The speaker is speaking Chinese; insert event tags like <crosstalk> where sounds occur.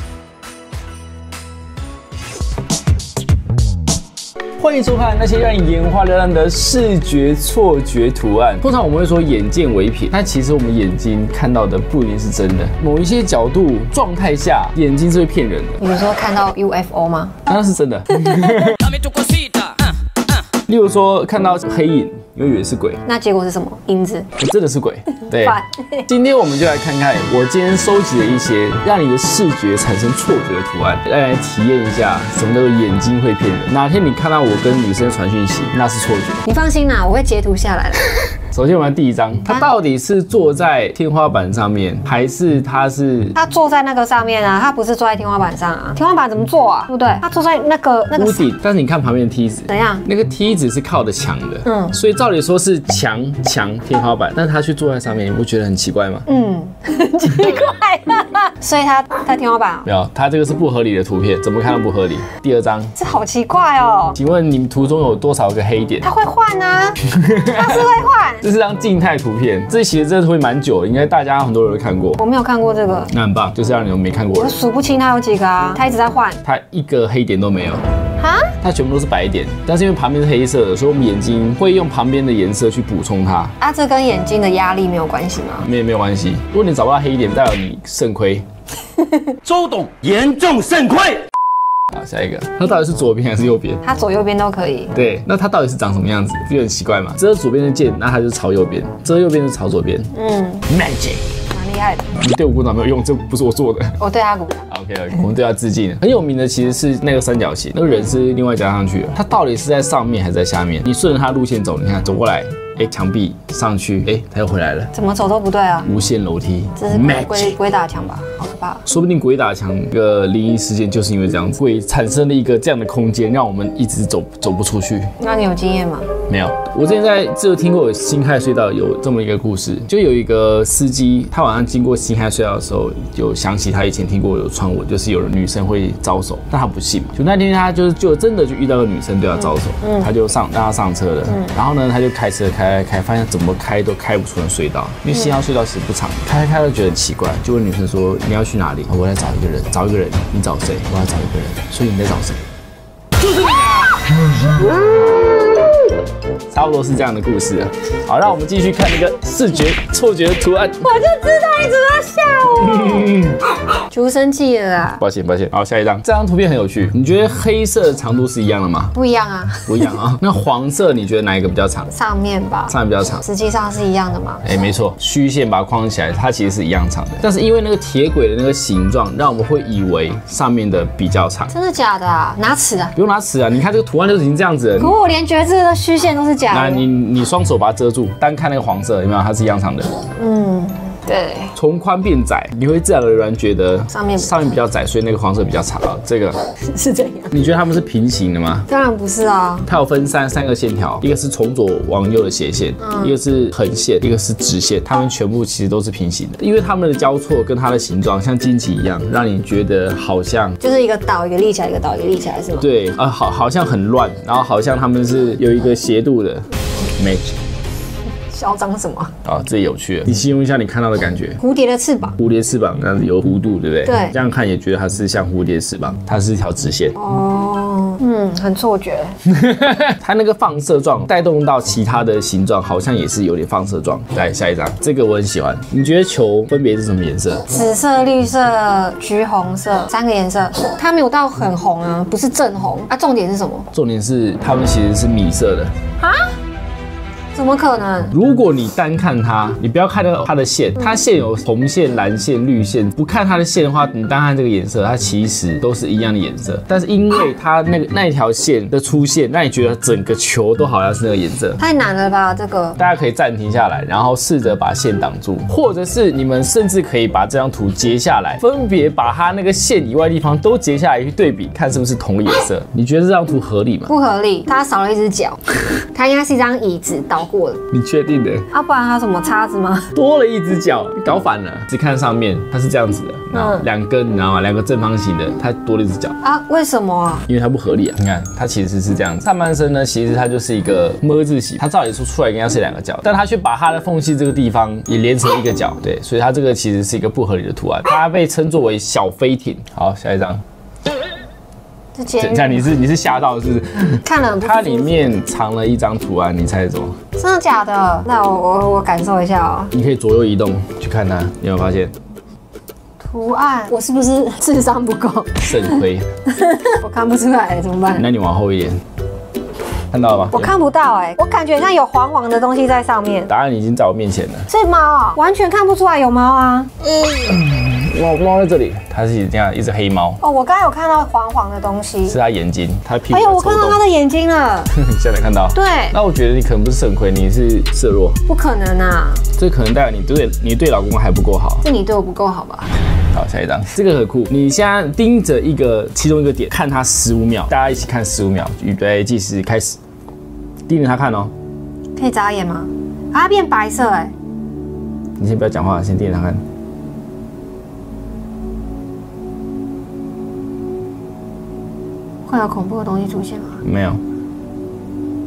欢迎收看那些让你眼花缭乱的视觉错觉图案。通常我们会说眼见为凭，但其实我们眼睛看到的不一定是真的。某一些角度状态下，眼睛是会骗人的，你们说看到 UFO 吗？当然是真的。Ah, <laughs> ah. 例如说看到黑影，你会以为是鬼，那结果是什么？影子。真的是鬼。<laughs> 对。今天我们就来看看我今天收集的一些让你的视觉产生错觉的图案，来体验一下什么叫做眼睛会骗人。哪天你看到我跟女生传讯息，那是错觉。你放心啦，我会截图下来的。<laughs> 首先我们来第一张，他到底是坐在天花板上面，还是他是他坐在那个上面啊，他不是坐在天花板上啊。天花板怎么坐啊？对不对？他坐在那个那个屋顶？但是你看旁边的梯子，怎样？那个梯子是靠着墙的，嗯嗯，所以照理说是墙墙天花板，但是他去坐在上面，你不觉得很奇怪吗？嗯，很 <laughs> 奇怪。<laughs> 所以他在天花板啊，没有，他这个是不合理的图片，怎么看都不合理。第二张，这好奇怪哦。请问你们图中有多少个黑点他？会换啊，他是会换。这是张静态图片，这其实真的会蛮久了，应该大家很多人都看过。我没有看过这个，那很棒，就是让你们没看过我的。数不清它有几个啊，它一直在换。它一个黑点都没有，哈？它全部都是白点，但是因为旁边是黑色的，所以我们眼睛会用旁边的颜色去补充它。啊，这跟眼睛的压力没有关系吗？没有没有关系，如果你找不到黑点，代表你肾亏。<laughs> 周董严重肾亏。好，下一个，它到底是左边还是右边？它左右边都可以。对，那它到底是长什么样子？就很奇怪嘛。遮左边的剑，那它就朝右边；遮右边就朝左边。嗯，Magic，蛮厉害的。你对我鼓掌没有用，这不是我做的。我对他鼓掌。OK OK，我们对他致敬。很有名的其实是那个三角形，那个人是另外加上去的。它到底是在上面还是在下面？你顺着它路线走，你看走过来，哎，墙壁上去，哎，他又回来了。怎么走都不对啊！无限楼梯这是鬼鬼打墙吧？好可怕！说不定鬼打墙的灵异事件就是因为这样子，鬼产生了一个这样的空间，让我们一直走走不出去。那你有经验吗？没有，我之前在只有听过有新海隧道有这么一个故事，就有一个司机，他晚上经过新海隧道的时候，有想起他以前听过有传闻，就是有的女生会招手，但他不信嘛。就那天他就是就真的就遇到个女生对他招手，他就上让他上车了，然后呢他就开车开开开，发现怎么开都开不出那隧道，因为新疆隧道其实不长，开开开都觉得奇怪，就问女生说你要去哪里？我来找一个人，找一个人，你找谁？我要找一个人，所以你在找谁？就是你差不多是这样的故事啊。好，让我们继续看那个视觉错觉图案。我就知道你怎么吓我。<laughs> 猪生气了啊！抱歉，抱歉。好，下一张，这张图片很有趣。你觉得黑色的长度是一样的吗？不一样啊，不一样啊。<laughs> 那黄色你觉得哪一个比较长？上面吧，上面比较长。实际上是一样的吗。哎，没错，虚线把它框起来，它其实是一样长的。但是因为那个铁轨的那个形状，让我们会以为上面的比较长。真的假的啊？拿尺啊？不用拿尺啊，你看这个图案就已经这样子了。可我连觉得这个虚线都是假的。那你你双手把它遮住，单看那个黄色，有没有？它是一样长的。嗯，对，从宽变窄，你会自然而然觉得上面上面比较窄，所以那个黄色比较长。啊这个 <laughs> 是这样。你觉得它们是平行的吗？当然不是啊，它有分三三个线条，一个是从左往右的斜线，一个是横线，一个是直线，它们全部其实都是平行的，因为它们的交错跟它的形状像荆棘一样，让你觉得好像就是一个倒一个立起来，一个倒一个立起来是吗？对，呃，好好像很乱，然后好像它们是有一个斜度的 match 嚣张什么？啊，这有趣了。你形容一下你看到的感觉。蝴蝶的翅膀。蝴蝶翅膀那有弧度，对不对？对这样看也觉得它是像蝴蝶翅膀，它是一条直线。哦，嗯，很错觉。<laughs> 它那个放射状带动到其他的形状，好像也是有点放射状。来下一张，这个我很喜欢。你觉得球分别是什么颜色？紫色、绿色、橘红色三个颜色，它没有到很红啊，不是正红啊。重点是什么？重点是它们其实是米色的。怎么可能？如果你单看它，你不要看到它的线，它线有红线、蓝线、绿线，不看它的线的话，你单看这个颜色，它其实都是一样的颜色。但是因为它那个那一条线的出现，让你觉得整个球都好像是那个颜色。太难了吧？这个大家可以暂停下来，然后试着把线挡住，或者是你们甚至可以把这张图截下来，分别把它那个线以外的地方都截下来去对比，看是不是同个颜色。你觉得这张图合理吗？不合理，它少了一只脚，它应该是一张椅子倒过了，你确定的？啊，不然它什么叉子吗？多了一只脚，搞反了。只看上面，它是这样子的，两根，你知道吗？两个正方形的，它多了一只脚。啊，为什么啊？因为它不合理啊！你看，它其实是这样子，上半身呢，其实它就是一个么字形，它照理说出来应该是两个脚，但它却把它的缝隙这个地方也连成一个角，对，所以它这个其实是一个不合理的图案，它被称作为小飞艇。好，下一张，这监这这样你是你是吓到是不是？<laughs> 看了它里面藏了一张图案，你猜是什么？真的假的？那我我我感受一下哦。你可以左右移动去看它，你有没有发现？图案，我是不是 <laughs> 智商不够？肾亏，<laughs> 我看不出来，怎么办？那你往后一点，看到了吗？我看不到哎，我感觉像有黄黄的东西在上面。答案已经在我面前了。是猫啊，完全看不出来有猫啊。猫猫在这里，它是这样一只黑猫，哦，我刚才有看到黄黄的东西是。它眼睛，它屁股哎呦，我看到它。的眼睛了。<laughs> 现在看到。对，那我觉得你可能不是肾亏，你是色弱，不可能啊，这可能代表你对你对老公还不够好。是你对我不够好吧？好，下一张，这个很酷。你现在盯着一个其中一个点，看它十五秒，大家一起看十五秒，预备计时开始，盯着它看哦。可以眨眼吗？啊，它变白色哎。你先不要讲话，先盯着它看。会有恐怖的东西出现吗？没有，